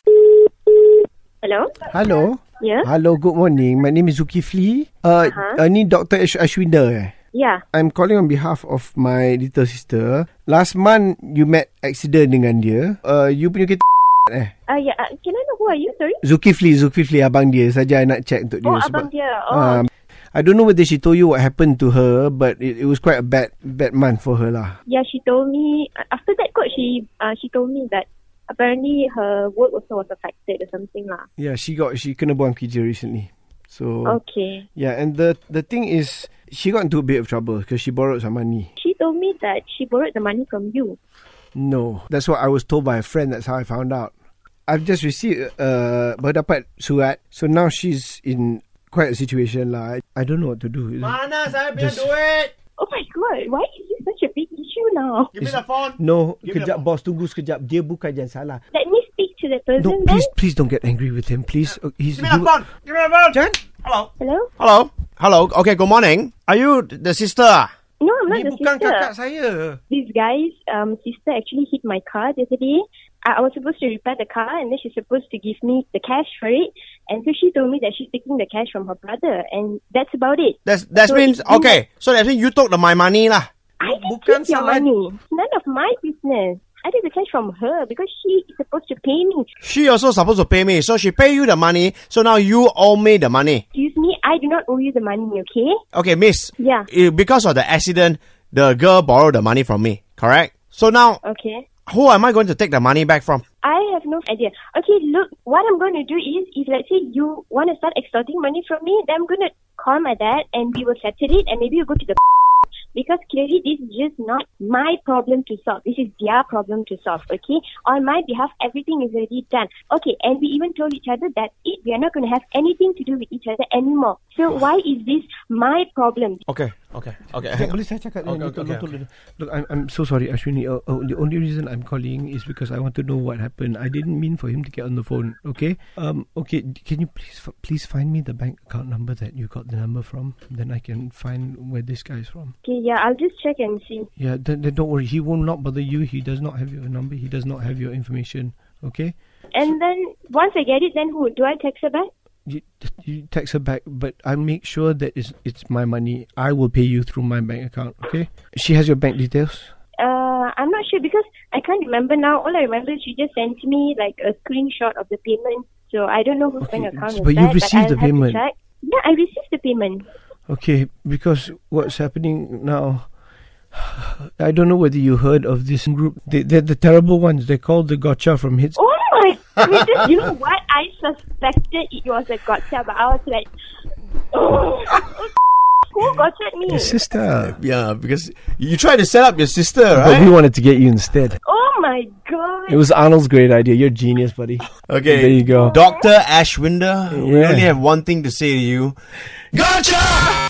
Hello? Ya? Hello. Yeah? Hello, good morning. My name is Zulkifli. Uh, Uh-huh. uh ni Dr. Ash- Ashwinda eh? Yeah. I'm calling on behalf of my little sister. Last month you met accident dengan dia. Uh, you punya kereta eh. Uh, yeah. Uh, can I know who are you? Sorry? Zulkifli, Zulkifli abang dia saja I nak check untuk dia oh, abang dia. Oh, Um, I don't know whether she told you what happened to her, but it, it was quite a bad bad month for her lah. yeah, ya, she told me, uh, after that quote, she uh, she told me that apparently her work also was affected or something lah. Yeah, she got she kena buang kerja recently. So Oh. Okay. yeah, and the the thing is she got into a bit of trouble because she borrowed some money. She told me that she borrowed the money from you. No, that's what I was told by a friend. That's how I found out. I've just received uh berdapat surat, so now she's in quite a situation lah. I, I don't know what to do. Mana saya punya Just- duit? Oh my god, why is this such a big issue now? Give me the phone. No, Give me kejap the- boss tunggu sekejap. Dia bukan yang salah. Let me speak to that person No, then. please, please don't get angry with him. Please, Oh, he's. Give me the phone. Give me the phone. John? Hello. Hello? Hello. Hello. Okay, good morning. Are you the sister? ah? No, I'm not Dia the bukan sister. kakak saya. This guy's um, sister actually hit my car the other day. I, I was supposed to repair the car and then she's supposed to give me the cash for it. And so she told me that she's taking the cash from her brother and that's about it. That's that So means it's you. okay. So that means you took the my money lah. I didn't Bukan take your salah- money. It's none of my business. I did the cash from her because she is supposed to pay me. She also supposed to pay me, so she pay you the money. So now you owe me the money. Excuse me, I do not owe you the money, okay? Okay, miss. Yeah. Eh, Because of the accident, the girl borrowed the money from me. Correct. So now, Okay. who am I going to take the money back from? I have no idea. Okay, look, what I'm going to do is, if let's say you want to start extorting money from me, then I'm going to call my dad and we will settle it and maybe you go to the because clearly this is just not my problem to solve. This is their problem to solve, okay? On my behalf, everything is already done. Okay, and we even told each other that it, we are not going to have anything to do with each other anymore. So why is this my problem? Okay. Okay. Okay. Hang Boleh saya cakap Okay, okay, okay, okay, okay. Look, I'm, I'm so sorry Ashwini uh, uh, The only reason I'm calling Is because I want to know what happened I didn't mean for him to get on the phone Okay Um. Okay d- Can you please f- Please find me the bank account number That you got the number from Then I can find Where this guy is from Okay, yeah, I'll just check and see. Yeah then, then don't worry He will not bother you He does not have your number He does not have your information Okay And then once I get it, then who? Do I text her back? you, you text her back, but I make sure that it's it's my money. I will pay you through my bank account. Okay? She has your bank details. Uh, I'm not sure because I can't remember now. All I remember is she just sent me like a screenshot of the payment. So I don't know whose Okay, bank account but was you've that, received I'll the have to payment. check. Yeah, I received the payment. Okay, because what's happening now, I don't know whether you heard of this group. They, they're the terrible ones. They're called the Gotcha from Hits. Oh my goodness! you know what? I suspected it was a gotcha, but I was like, oh, who gotcha me? Your sister. Yeah, because you tried to set up your sister, But we wanted to get you instead. Oh my god! It was Arnold's great idea. You're a genius, buddy. Okay. There you go. Dr. Ashwinder, we Yeah. only have one thing to say to you. Gotcha!